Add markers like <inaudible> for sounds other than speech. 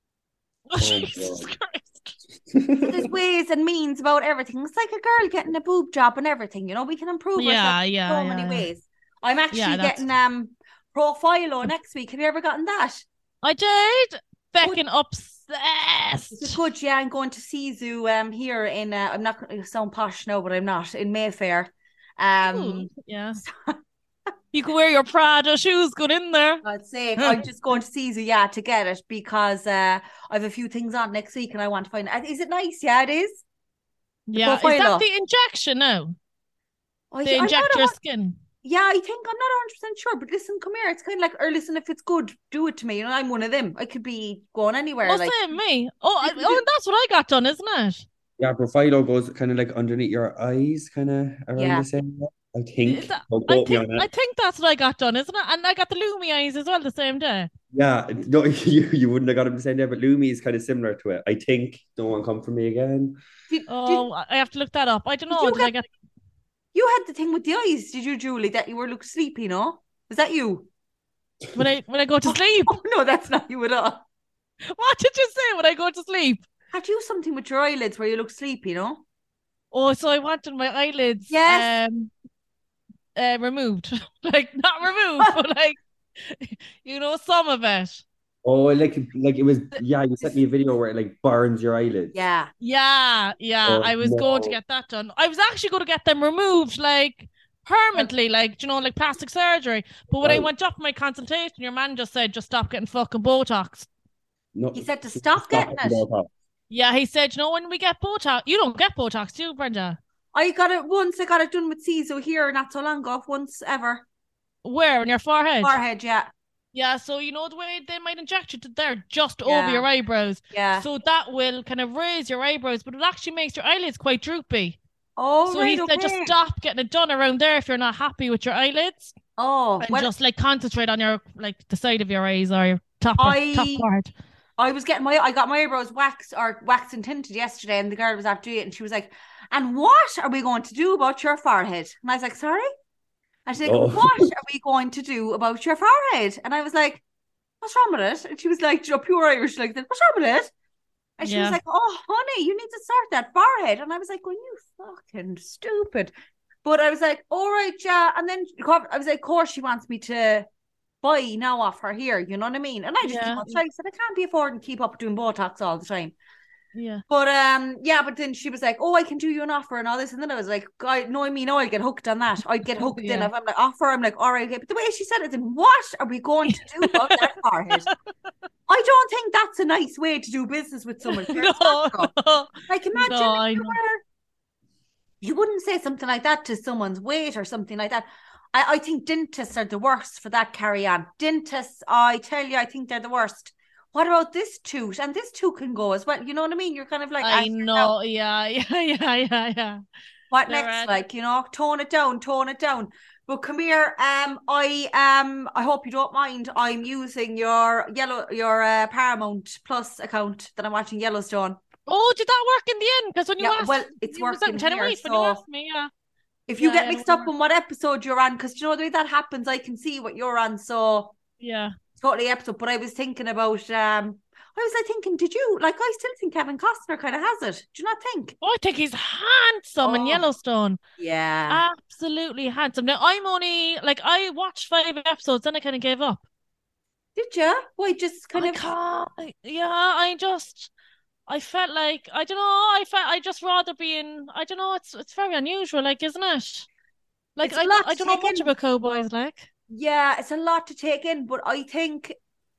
Oh, Jesus Christ. There's ways and means about everything. It's like a girl getting a boob job and everything. You know, we can improve Yeah, ourselves yeah, so yeah, many yeah. ways. I'm actually Yeah, that's- getting um Profhilo next week. Have you ever gotten that? I did. Becking It's obsessed. good, yeah. I'm going to Sisu um here in uh, I'm not going to sound posh now, but I'm not in Mayfair. Um, Ooh, yeah. <laughs> You can wear your Prada shoes, good in there. I'd say <gasps> I'm just going to Sisu, yeah, to get it because uh I have a few things on next week and I want to find. Is it nice? Yeah, it is. Yeah, is that the injection now? I, They inject your skin. Yeah, I think I'm not 100 percent sure, but listen, come here. It's kind of like, or listen, if it's good, do it to me. You know, I'm one of them. I could be going anywhere. Oh, like, same me. Oh, I, oh, do- that's what I got done, isn't it? Yeah, Profhilo goes kind of like underneath your eyes, kind of around Yeah. the same. I think. That- I think I think that's what I got done, isn't it? And I got the Lumi eyes as well the same day. Yeah, no, <laughs> you, you wouldn't have got him the same day, but Lumi is kind of similar to it. I think. Don't want to come for me again. did, did- Oh, I have to look that up. I don't Did know. you Did I get? You had the thing with the eyes, did you, Julie? That you were look sleepy, no? Was that you? when I when I go to sleep? Oh no, that's not you at all. <laughs> What did you say when I go to sleep? Had you something with your eyelids where you look sleepy, no? Oh, so I wanted my eyelids Yes. um uh, removed. <laughs> like not removed, <laughs> but like you know, some of it. Oh, like like it was. <laughs> Yeah, you sent me a video where it like burns your eyelids. Yeah. Yeah, yeah. Oh, I was going to get that done. I was actually going to get them removed, like permanently, like you know, like plastic surgery. But when I oh. went up for my consultation, your man just said, just stop getting fucking Botox. No, He said to stop getting it. Botox. Yeah, he said, you know, when we get Botox, you don't get Botox, do you, Brenda? I got it once. I got it done with Sisu here not so long ago. Once ever. Where on your forehead? Forehead, yeah. Yeah, so you know the way they might inject you to there, just Yeah. over your eyebrows. Yeah. So that will kind of raise your eyebrows, but it actually makes your eyelids quite droopy. oh, so right, he said, just stop getting it done around there if you're not happy with your eyelids, Oh, and well, just like concentrate on your like the side of your eyes or your top I- top part. I was getting my I got my eyebrows waxed or waxed and tinted yesterday, and the girl was after it, and she was like, "And what are we going to do about your forehead?" And I was like, "Sorry." And she's like, Oh. "What are we going to do about your forehead?" And I was like, "What's wrong with it?" And she was like, you know, "Pure Irish like that. What's wrong with it?" And she was like, "Oh, honey, you need to sort that forehead." And I was like, "Well, you fucking stupid." But I was like, "All right, yeah." And then I was like, "Of course, she wants me to." buy now off her here, you know what I mean? And I just Yeah. came out, I said I can't be affording to keep up doing Botox all the time. Yeah. But um, yeah, but then she was like, "Oh, I can do you an offer and all this," and then I was like, "God, no, I mean, no, I'll get hooked on that. I'd get hooked in. Yeah. If I'm like offer, I'm like, all right, okay." But the way she said it, then what are we going to do about that <laughs> forehead? I don't think that's a nice way to do business with someone. <laughs> no, no. Like imagine No, you were, you wouldn't say something like that to someone's weight or something like that. I, I think dentists are the worst for that carry on. Dentists, I tell you, I think they're the worst. What about this tooth? And this tooth can go as well. You know what I mean? You're kind of like, I "Ah, know. Yeah, <laughs> yeah, yeah, yeah, yeah. What They're next? at- Like, you know, tone it down, tone it down. But come here, um, I um, I hope you don't mind. I'm using your yellow, your uh, Paramount Plus account that I'm watching Yellowstone. Oh, did that work in the end? Because when you Yeah, asked, well, it's you working in here, when you so- asked me. Yeah. If you Yeah, get yeah, mixed no up on what episode you're on, because you know the way that happens, I can see what you're on. So Yeah. Totally episode. But I was thinking about um, I was like thinking, did you like? I still think Kevin Costner kind of has it. Do you not think? Oh, I think he's handsome in Oh. Yellowstone. Yeah. Absolutely handsome. Now I'm only like I watched five episodes, then I kind of gave up. Did you? Why just kind I of? can't. Yeah, I just. I felt like I don't know. I felt I just rather be in. I don't know. It's it's very unusual, like isn't it? Like It's I I don't know much in. about cowboys. Like Yeah, it's a lot to take in, but I think